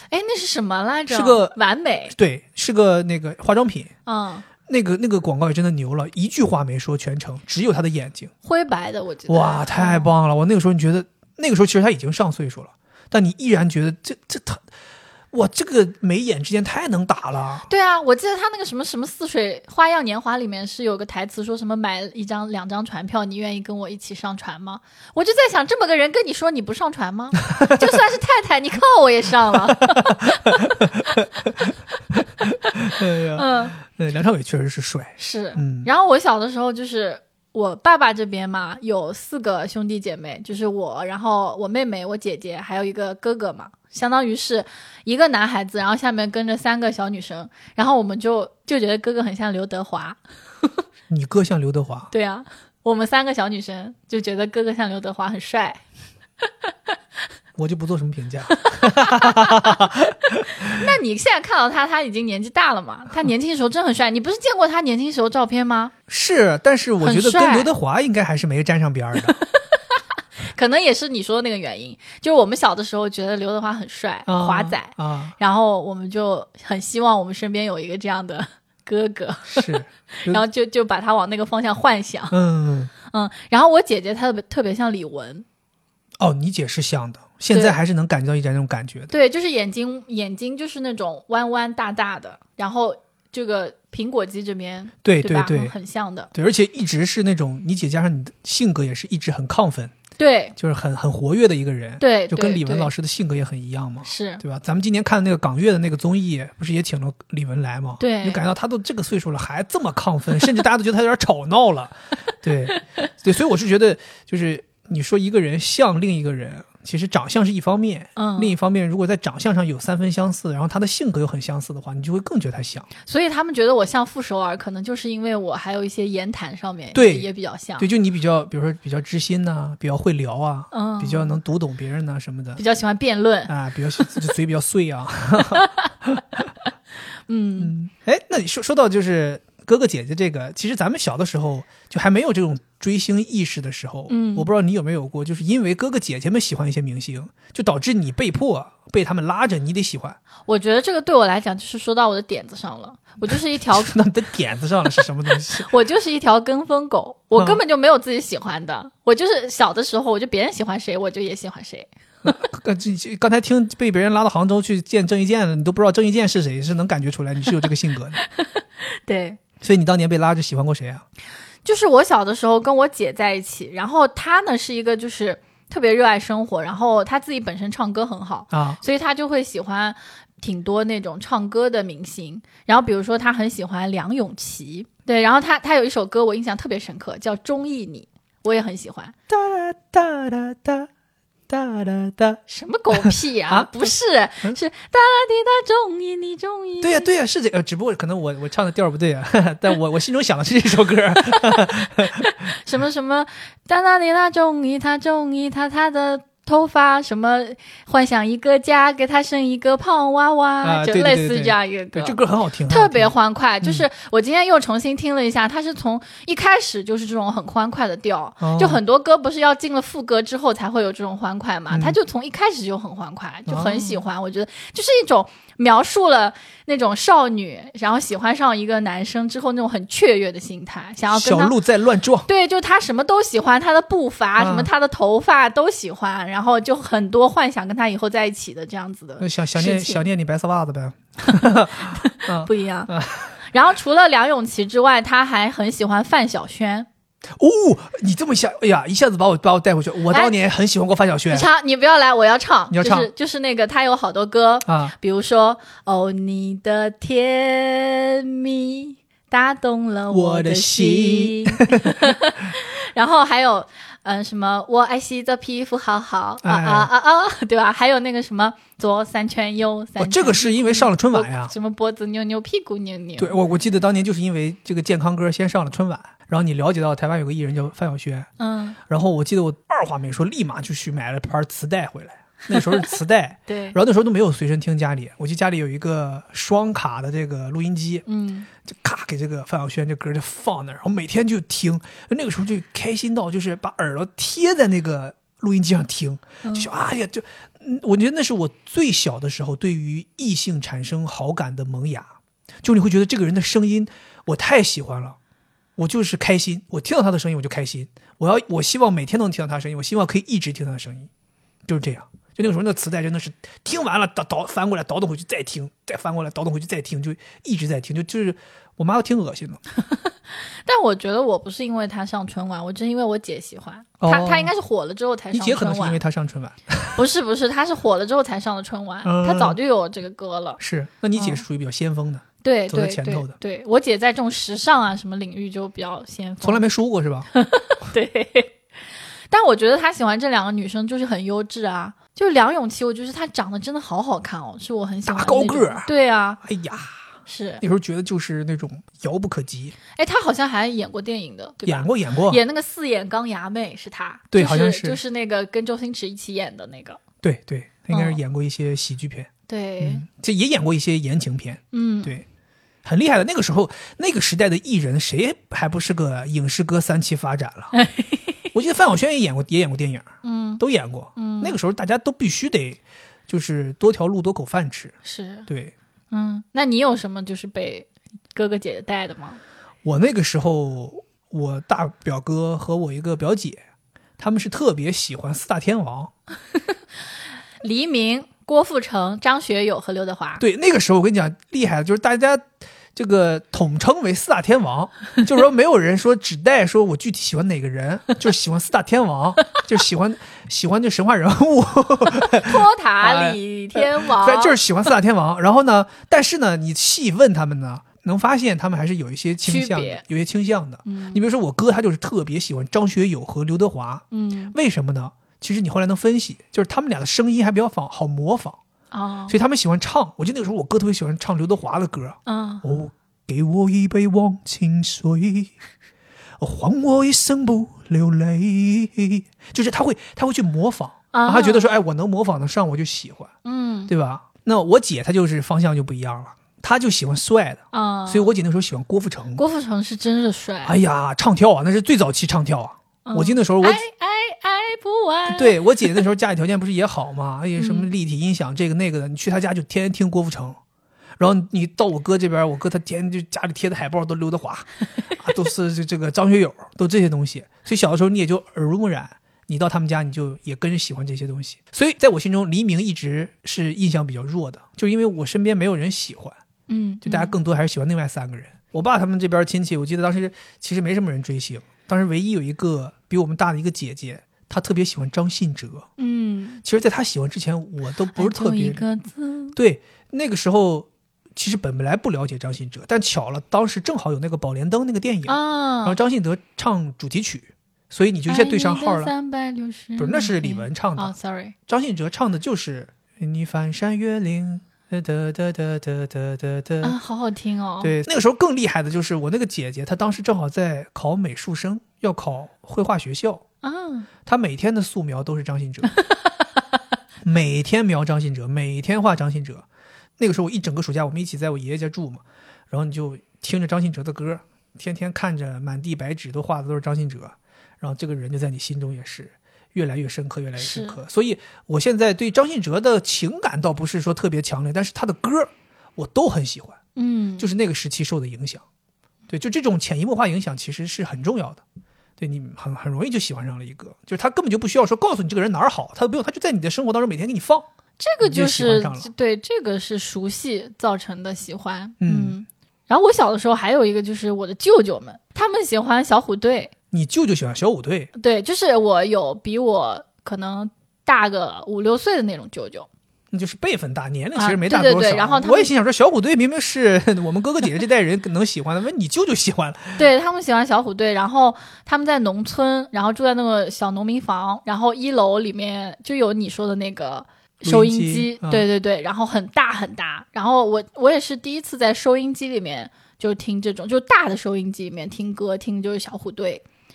哎，那是什么来着？是个完美，对，是个那个化妆品，嗯，那个那个广告也真的牛了，一句话没说，全程只有他的眼睛，灰白的，我记得。哇，太棒了！我那个时候你觉得，那个时候其实他已经上岁数了，但你依然觉得这这他，哇，这个眉眼之间太能打 了。对啊，我记得他那个什么什么《似水花样年华》里面是有个台词说什么买一张两张船票，你愿意跟我一起上船吗？我就在想，这么个人跟你说你不上船吗？ 就算是太太，你靠我也上了。哎呀，嗯，对，梁朝伟确实是帅，是。嗯，然后我小的时候就是我爸爸这边嘛，有四个兄弟姐妹，就是我，然后我妹妹、我姐姐，还有一个哥哥嘛，相当于是一个男孩子，然后下面跟着三个小女生，然后我们就就觉得哥哥很像刘德华，你哥像刘德华，对啊，我们三个小女生就觉得哥哥像刘德华很帅。我就不做什么评 价。那你现在看到他，他已经年纪大了嘛？他年轻的时候真很帅，你不是见过他年轻时候照片吗？是，但是我很觉得跟帅刘德华应该还是没沾上边儿 的可能也是你说的那个原因，就是我们小的时候觉得刘德华很帅，啊华仔，啊，然后我们就很希望我们身边有一个这样的 哥哥，是，然后就就把他往那个方向幻想。嗯，嗯，然后我姐姐她特别特别像李玟，哦，你姐是像的，现对在还是能感觉到一点那种感觉的。对，就是眼睛眼睛就是那种弯弯大大的，然后这个苹果肌这边，对吧？嗯对很很像的，对，而且一直是那种你姐加上你的性格也是一直很亢奋，对就是很很活跃的一个人，对，就跟李玟老师师的性格也很一样嘛，是。对吧？咱们今年看的那个港乐的那个综艺，不是也请了李玟来嘛？对就感觉到她都这个岁数了还这么亢奋，甚至大家都觉得她有点吵闹 了。对，对，所以我是觉得，就是你说一个人像另一个人，其实长相是一方面。嗯另，一方面，如果在长相上有三分相似，然后他的性格又很相似的话，你就会更觉得他像。所以他们觉得我像傅首尔，可能就是因为我还有一些言谈上面对也比较像，对，就你比较，比如说比较知心呐、比较会聊啊，嗯，比较能读懂别人呐、什么的比较喜欢辩论，啊，比较嘴比较碎啊。 嗯，哎，那你说说到就是哥哥姐姐这个，其实咱们小的时候就还没有这种追星意识的时候，嗯我不知道你有没有过，就是因为哥哥姐姐们喜欢一些明星，就导致你被迫被他们拉着，你得喜欢。我觉得这个对我来讲就是说到我的点子上了，我就 是一条，那你的点子上了是什么东西？ 我就是一条跟风狗，嗯我根本就没有自己喜欢的，我就是小的时候我就别人喜欢谁我就也喜欢谁，呃这这刚才听被别人拉到杭州去见郑伊健了，你都不知道郑伊健是谁，是能感觉出来你是有这个性格的。对，所以你当年被拉着喜欢过谁啊？就是我小的时候跟我姐在一起，然后她呢是一个就是特别热爱生活，然后她自己本身唱歌很好，啊，所以她就会喜欢挺多那种唱歌的明星。然后比如说她很喜欢梁咏琪，对，然后她她有一首歌我印象特别深刻，叫《中意你》，我也很喜欢。哒啦哒啦哒哒啦哒。什么狗屁啊！啊不是，是哒啦滴哒，中意你，中意你。对呀、对呀、是这个，只不过可能我我唱的调儿不对啊， 但我我心中想的是这首歌。 什么什么哒哒滴哒，中意他，中意他，他的头发什么，幻想一个家，给他生一个胖娃娃，啊就对对类对似对这样一个歌对，。啊嗯这歌很好听，很好特别听欢快，就是我今天又重新听了一下，它是从一开始就是这种很欢快的调，哦就很多歌不是要进了副歌之后才会有这种欢快嘛，嗯它就从一开始就很欢快，就哦很喜欢。我觉得就是一种描述了那种少女，然后喜欢上一个男生之后那种很雀跃的心态，想要跟小他。鹿在乱撞，对，就他什么都喜欢，他的步伐、啊什么他的头发都喜欢，然后就很多幻想跟他以后在一起的这样子的呃想想事念情想念你白色袜子呗。哦不一啊样。然后除了梁咏琪之外，他还很喜欢范晓萱。哦，你这么一下，哎呀，一下子把我把我带回去。我当年很喜欢过范晓你萱唱，你不要来，我要唱。你要就是唱就是那个，他有好多歌，啊，比如说《哦，你的甜蜜打动了我的心》 然后还有嗯、呃什么我爱惜的皮肤好好啊哎啊啊啊，对吧？还有那个什么左三圈右三我哦圈，这个是因为上了春晚呀。什么脖子扭扭屁股扭扭，对，我我记得当年就是因为这个健康歌先上了春晚，然后你了解到台湾有个艺人叫范晓萱，嗯，，然后我记得我二话没说，立马就去买了盘磁带回来。那时候是磁带对然，后那时候都没有随身听，家里我记得家里有一个双卡的这个录音机，嗯，就咔给这个范晓萱这歌就放那儿，然后每天就听。那个时候就开心到就是把耳朵贴在那个录音机上听，就想哎呀，就嗯我觉得那是我最小的时候对于异性产生好感的萌芽，就你会觉得这个人的声音我太喜欢了。我就是开心，我听到他的声音我就开心。我要，我希望每天都能听到他的声音，我希望可以一直听他的声音，就是这样。就那个时候，那磁带真的是听完了倒倒翻过来倒腾回去再听，再翻过来倒腾回去再听，就一直在听，就就是我妈要听恶心的。但我觉得我不是因为他上春晚，我真因为我姐喜欢、哦他，他应该是火了之后才你上姐可能春是因晚为。她上春晚，不是不是，他是火了之后才上的春晚，嗯他早就有这个歌了。是，那你嗯姐是属于比较先锋的，对走在对前对头的对，我姐在这种时尚啊什么领域就比较先锋，从来没输过是 吧？对。但我觉得他喜欢这两个女生就是很优质啊，就梁咏琪，我觉得她长得真的好好看哦，是我很喜欢的大高那种个儿对啊，哎呀，是，那时候觉得就是那种遥不可及，哎，她好像还演过电影的，对吧？演过演过，演那个四眼钢牙妹是她，对就好像是就是那个跟周星驰一起演的那个，对对，他应该是嗯演过一些喜剧片，对，嗯，这也演过一些言情片，嗯，对，很厉害的。那个时候，那个时代的艺人，谁还不是个影视歌三期发展 了？我记得范晓萱也演过，也演过电影，嗯，都演过。嗯那个时候大家都必须得，就是多条路多口饭吃。是，对嗯，那你有什么就是被哥哥姐姐带的吗？我那个时候，我大表哥和我一个表姐，他们是特别喜欢四大天王。黎明、郭富城、张学友和刘德 华，对，那个时候我跟你讲，厉害的就是大家这个统称为四大天王，就是说没有人说指代说我具体喜欢哪个人，就是喜欢四大天王，就是喜欢喜欢这神话人物，托塔李天王，哎对，就是喜欢四大天王。然后呢，但是呢，你细问他们呢，能发现他们还是有一些倾向区的别，有一些倾向的。嗯你比如说我哥，他就是特别喜欢张学友和刘德华，嗯为什么呢？其实你后来能分析，就是他们俩的声音还比较仿好模仿，哦所以他们喜欢唱。我记得那个时候我哥特别喜欢唱刘德华的歌，嗯哦，给我一杯忘情水，还我一生不流泪。就是他会，他会去模仿，啊他觉得说，哎，我能模仿得上，我就喜欢，嗯对吧？那我姐她就是方向就不一样了，她就喜欢帅的，啊，所以我姐那时候喜欢郭富城。郭富城是真的帅，哎呀，唱跳啊，那是最早期唱跳啊。嗯我记得那时候我爱爱爱哎不完，，对我姐那时候家里条件不是也好嘛，哎呀，什么立体音响这个那个的，你去她家就天天听郭富城，然后你到我哥这边，我哥他天天就家里贴的海报都刘德华，啊、都是这这个张学友，都这些东西，所以小的时候你也就耳濡目染。你到他们家，你就也跟着喜欢这些东西，所以在我心中，黎明一直是印象比较弱的，就因为我身边没有人喜欢，嗯，就大家更多还是喜欢另外三个人。我爸他们这边亲戚，我记得当时其实没什么人追星，当时唯一有一个比我们大的一个姐姐，她特别喜欢张信哲，嗯，哎其实，在他喜欢之前，我都不是特还就一别个字，对。那个时候，其实本来不了解张信哲，但巧了，当时正好有那个《宝莲灯》那个电影，然后啊，张信哲唱主题曲，所以你就一下对上号了。哎三百六十，不是，那是李玟唱哦的， ，sorry，张信哲唱的就是“你翻山越岭”，哒哒哒哒哒哒哒啊，哒。好好听哦，，呃对，那个时候更厉害的就是我那个姐姐，她当时正好在考美术生，要考绘画学校，啊，他每天的素描都是张信哲，每天描张信哲，每天画张信哲。那个时候我一整个暑假，我们一起在我爷爷家住嘛，然后你就听着张信哲的歌，天天看着满地白纸都画的都是张信哲，然后这个人就在你心中也是越来越深刻，越来越深刻。所以我现在对张信哲的情感倒不是说特别强烈，但是他的歌我都很喜欢，嗯，就是那个时期受的影响。对，就这种潜移默化影响其实是很重要的。对你很很容易就喜欢上了一个，就是他根本就不需要说告诉你这个人哪儿好，他都不用，他就在你的生活当中每天给你放。这个你就就喜欢是上了对，这个是熟悉造成的喜欢。嗯然后我小的时候还有一个就是我的舅舅们，他们喜欢小虎队，你舅舅喜欢小虎队，对，就是我有比我可能大个五六岁的那种舅舅，那就是辈分大，年龄啊其实没大多对少。对对然后他们我也心想说，小虎队明明是 我们哥哥姐姐这代人能喜欢的，问你舅舅喜欢了，对他们喜欢小虎队，然后他们在农村，然后住在那个小农民房，然后一楼里面就有你说的那个收录音音机机，啊对对对，然后很大很大，然后我我也是第一次在收音机里面就听这种，就大的收音机里面听歌，听就是小虎队，